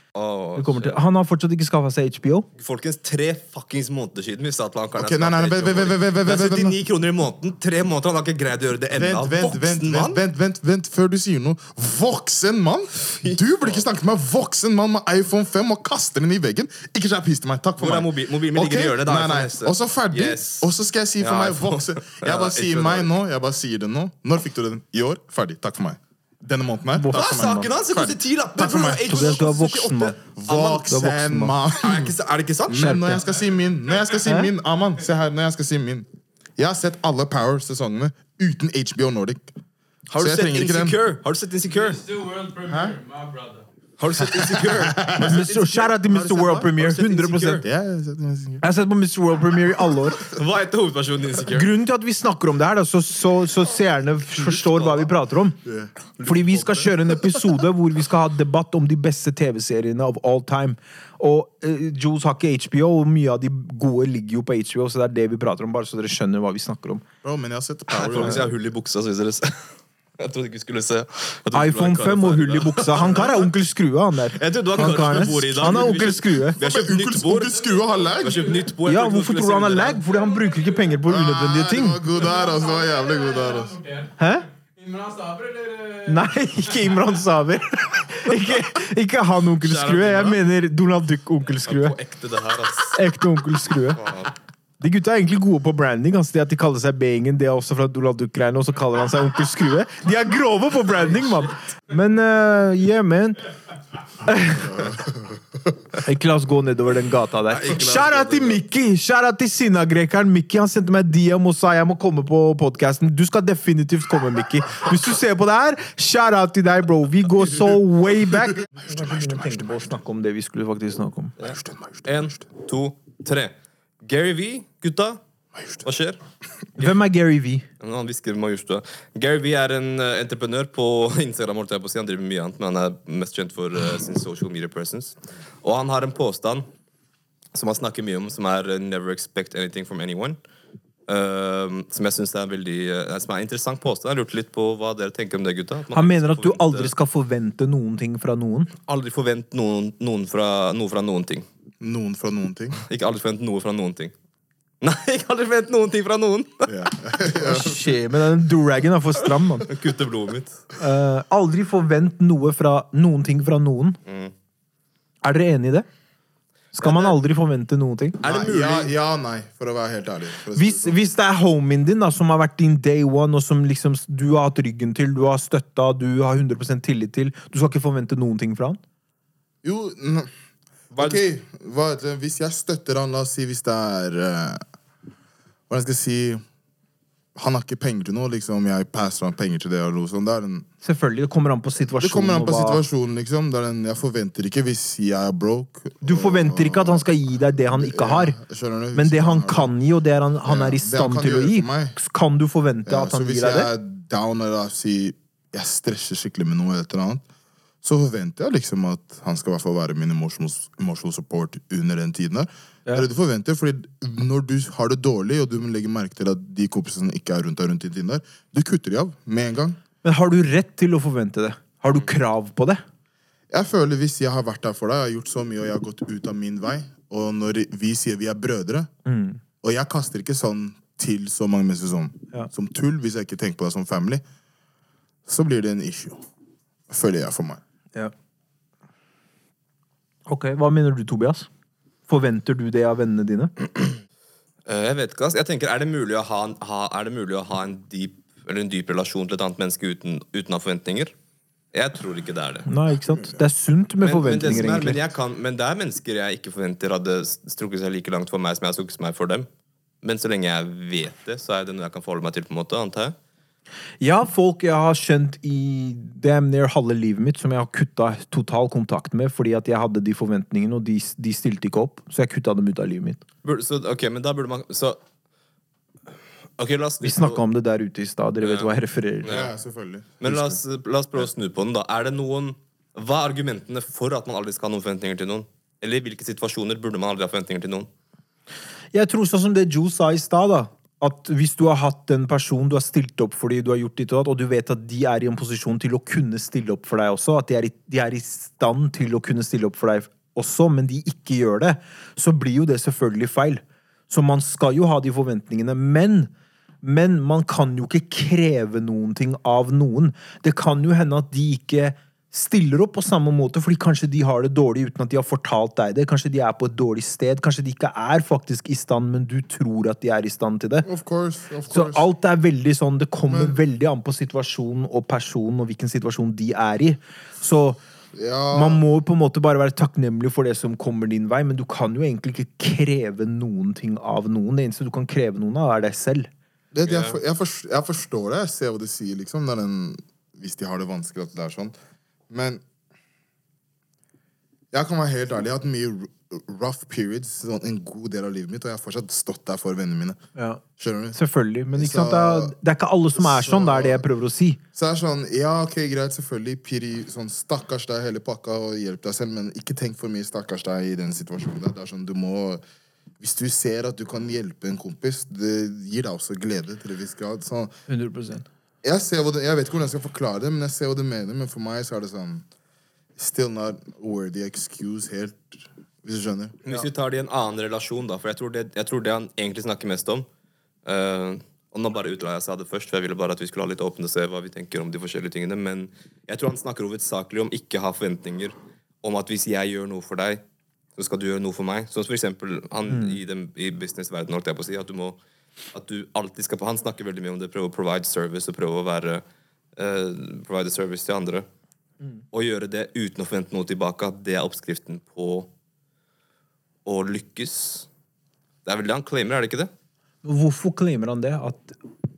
Åh, Vi kommer til, han har fortsatt ikke skaffa seg HBO. Folkens, tre fuckings måneder siden vi sa til han Karnes Ok, nei, nei, nei, vent, vent, vent, vent, vent, Det er vent, vent. 79 kroner i måneden. Tre måneder, han har ikke greid å gjøre det ennå. Vent, vent, vent, Voksen vent, mann! vent, vent, vent, før du sier noe. Voksen mann? Du burde ikke snakke med en voksen mann med iPhone 5 og kaste den i veggen. Ikke skjerp hiss til meg. Takk for Hvor er meg. mobil- mobilen min ligger i Ok? hjørnet, da er Nei, iPhone nei. neste. Og så ferdig. Yes. Og så skal jeg si for Ja, meg iPhone. voksen. Ja, Jeg bare ikke sier det. meg nå. Jeg bare sier det nå. Når fikk du den? I år? Ferdig. Takk for meg. Denne måneden her. Hva Hva Takk er for meg. saken hans? Det koster ti lapper! Takk for meg. Tobias, du er voksen mann. Du er Voksen voksen mann. mann. Ah, Er, ikke- er det ikke sant? Men når jeg skal si min, når jeg skal si Hæ? min Aman, se her, når jeg skal si min Jeg har sett alle Power-sesongene uten HBO Nordic. Har du Så jeg sett trenger ikke den. Insecure? Har du sett Insecure? Still world premiere, my brother. Har du sett Insecure? Mr. Shout out til du Mr. sett World hva? Premiere. Har du sett 100 Insecure? Jeg Ja, jeg har sett den. har sett på Mr. World Premiere i alle år. Hva heter hovedpersonen i Insecure? Grunnen til at vi snakker om det her, da, så, så, så seerne forstår hva vi prater om Fordi vi skal kjøre en episode hvor vi skal ha debatt om de beste TV-seriene of all time. Og eh, Jules har ikke HBO, og mye av de gode ligger jo på HBO, så det er det vi prater om, bare så dere skjønner hva vi snakker om. Bro, men jeg har sett Nei, Power. folkens, jeg har hull i buksa, så hvis dere ser Jeg trodde ikke vi skulle se. Jeg trodde det var iPhone 5 og hull i buksa. Han kar er onkel Skrue, han der. Jeg trodde det var Han Karl karen- som bor i dag. Han er onkel Skrue. Vi har kjøpt nytt bord. Onkel Skrue har Vi lag. har kjøpt nytt bord. Jeg Ja, trodde hvorfor vi tror du skulle han se har under lag? Fordi han bruker ikke penger på unødvendige ting. Ah, Det var god der, altså. Det var jævlig god der, altså. Hæ? Imran Sabri, eller? eh, Nei, ikke Imran Saber. ikke, ikke han onkel Kjære Skrue. Jeg Imran. mener Donald Duck-onkel den. Skrue. På ekte, det her, altså. ass. Ekte onkel Skrue. De gutta er egentlig gode på branding. Altså det At de kaller seg B-gjengen, det er også fra Donald Duck-greiene. Og så kaller han seg onkel Skrue. De er grove på branding, mann! Men eh, yeah, man. Ikke la oss gå nedover den gata der. Nei, ikke la oss Skjæra gå til nedover. Mikki! Skjæra til sinnagrekeren Mikki. Han sendte meg DM og sa jeg må komme på podkasten. Du skal definitivt komme, Mikki. Hvis du ser på det her, skjæra til deg, bro. Vi går så way back. Jeg tenkte på å snakke om det vi skulle faktisk snakke om. En, to, tre. Gary V, gutta. Hva skjer? Hvem er Gary V? Men Han hvisker majorstua. Gary V er en eh, entreprenør på Instagram. holdt jeg på å si. Han driver med mye annet, men han er mest kjent for eh, sin social media presence. Og han har en påstand som han snakker mye om, som er eh, 'never expect anything from anyone'. Ehm, som jeg synes er en veldig eh, Som er en interessant påstand. Jeg lurte litt på hva dere tenker om det, gutta. At man Han mener at du forventer- aldri skal forvente noen ting fra noen. aldri forvent noen, noen fra, noe fra noen ting. Noen fra noen ting. Ikke aldri forvent noe fra noen ting. Nei, ikke aldri forvent noen ting fra noen! Ja. Hva skjer med den duragen? er for stram, mann. Kutte blodet mitt. Eh, aldri forvent noe fra noen ting fra noen. Mm. Er dere enig i det? Skal man aldri forvente noen ting? Er det Nei, mulig? Ja, ja, nei, for å være helt ærlig. For å si Hvis, det sånn. hvis det er homien din da, som har vært din day one, og som liksom s- du har hatt ryggen til, du har støtta, du har 100 tillit til Du skal ikke forvente noen ting fra han? sånn. Jo, n- Hva er ok, det- hva heter det? Hvis jeg støtter han, la oss si hvis det er eh, Hva skal jeg si Han har ikke penger til noe, liksom. Jeg passer han penger til det, eller noe sånt. Det er en Selvfølgelig, Det kommer an på situasjonen. Det kommer an og på hva- situasjonen, liksom. Det er den, jeg forventer ikke hvis jeg er broke. Du forventer ikke at han skal gi deg det han ikke har. Ja, skjønner du? Men det Hvis han Mm. har kan gi, og det han, han Ja, er i det han stand kan til å gjøre gi, for meg. kan du forvente at Eh, så han hvis gir deg det? jeg er down eller si, jeg stresser skikkelig med noe, eller et eller annet, så forventer jeg liksom at han skal i hvert fall være min emotional, emotional support under den tiden. der. Det er det du forventer, fordi når du har det dårlig, og du legger merke til at de kompisene ikke er rundt deg rundt den tiden der, du kutter de av med en gang. Men har du rett til å forvente det? Har du Mm. krav på det? Jeg føler hvis jeg har vært der for deg, jeg har gjort så mye, og jeg har gått ut av min vei, og når vi sier vi er brødre, og jeg kaster ikke sånn til så mange mennesker som, Ja. som tull, hvis jeg ikke tenker på deg som family, så blir det en issue. Føler jeg for meg. Ok, Hva mener du, Tobias? Forventer du det av vennene dine? Eh, Jeg vet ikke, ass. Jeg tenker, er det mulig å ha en, ha, er det mulig å ha en deep eller en dyp relasjon til et annet menneske uten, uten å ha forventninger. Jeg tror ikke det er det. Nei, ikke sant? Det er sunt med Men, men, det, forventninger, som er, men, egentlig. jeg kan, men det er mennesker jeg ikke forventer hadde strukket seg like langt for meg som jeg har strukket meg for dem. Men så lenge jeg vet det, så er det noe jeg kan forholde meg til, på en måte, antar jeg. Ja, folk jeg har skjønt i damn near halve livet mitt, som jeg har kutta total kontakt med fordi at jeg hadde de forventningene, og de, de stilte ikke opp. Så jeg kutta dem ut av livet mitt. Burde, så, ok, men da burde man Så Ok, la oss Vi snakka om det der ute i stad. Dere vet hva jeg refererer til. Ja, selvfølgelig. Men la oss, la oss prøve å snu på den, da. Er det noen Hva er argumentene for at man aldri skal ha noen forventninger til noen? Eller i hvilke situasjoner burde man aldri ha forventninger til noen? Jeg tror sånn som det Joe sa i stad, da. At hvis du har hatt en person du har stilt opp fordi du har gjort ditt og datt, og du vet at de er i en posisjon til å kunne stille opp for deg også, at de er, i, de er i stand til å kunne stille opp for deg også, men de ikke gjør det, så blir jo det selvfølgelig feil. Så man skal jo ha de forventningene, men men man kan jo ikke kreve noen ting av noen. Det kan jo hende at de ikke stiller opp på samme måte, fordi kanskje de har det dårlig uten at de har fortalt deg det. Kanskje de er på et dårlig sted, kanskje de ikke er faktisk i stand, men du tror at de er i stand til det. Of course. Of Så course. alt er veldig sånn, det kommer veldig an på situasjonen og personen og hvilken situasjon de er i. Så Ja. man må på en måte bare være takknemlig for det som kommer din vei, men du kan jo egentlig ikke kreve noen ting av noen. Det eneste du kan kreve noen av, er deg selv. Det, det, jeg, for, jeg, forstår, jeg forstår det. Jeg ser hva du sier, liksom. Når den, hvis de har det vanskelig, at det er sånn. Men jeg kan være helt ærlig. Jeg har hatt mye r- rough periods sånn, en god del av livet mitt, og jeg har fortsatt stått der for vennene mine. Ja. Skjønner du? Selvfølgelig, men ikke Så- sant? Det, er, det er ikke alle som er sånn, det er det jeg prøver å si. Så det er sånn Ja, ok, greit, selvfølgelig. Piri, sånn, stakkars deg, hele pakka, og hjelp deg selv, men ikke tenk for mye stakkars deg i den situasjonen der. Det er sånn, du må Hvis du ser at du kan hjelpe en kompis, det gir deg også glede til en viss grad. Sånn jeg, ser hva du, jeg vet ikke hvordan jeg skal forklare det, men jeg ser hva du mener. Men for meg så er det sånn Still not worthy excuse helt, hvis du skjønner. Hvis vi tar det i en annen relasjon, da, for jeg tror det, jeg tror det han egentlig snakker mest om eh, Og nå bare utla jeg seg det først, for jeg ville bare at vi skulle ha litt åpne og se hva vi tenker om de forskjellige tingene, men jeg tror han snakker hovedsakelig om ikke ha forventninger om at hvis jeg gjør noe for deg, så skal du gjøre noe for meg. Sånn som for eksempel han i, den, i businessverdenen, holdt jeg på å si, at du må at du alltid skal Han snakker veldig mye om det, prøve å provide service og prøve å være eh, provide service til andre. Å gjøre det uten å forvente noe tilbake, at det er oppskriften på å lykkes. Det er vel det han claimer, er det ikke det? Hvorfor claimer han det? At,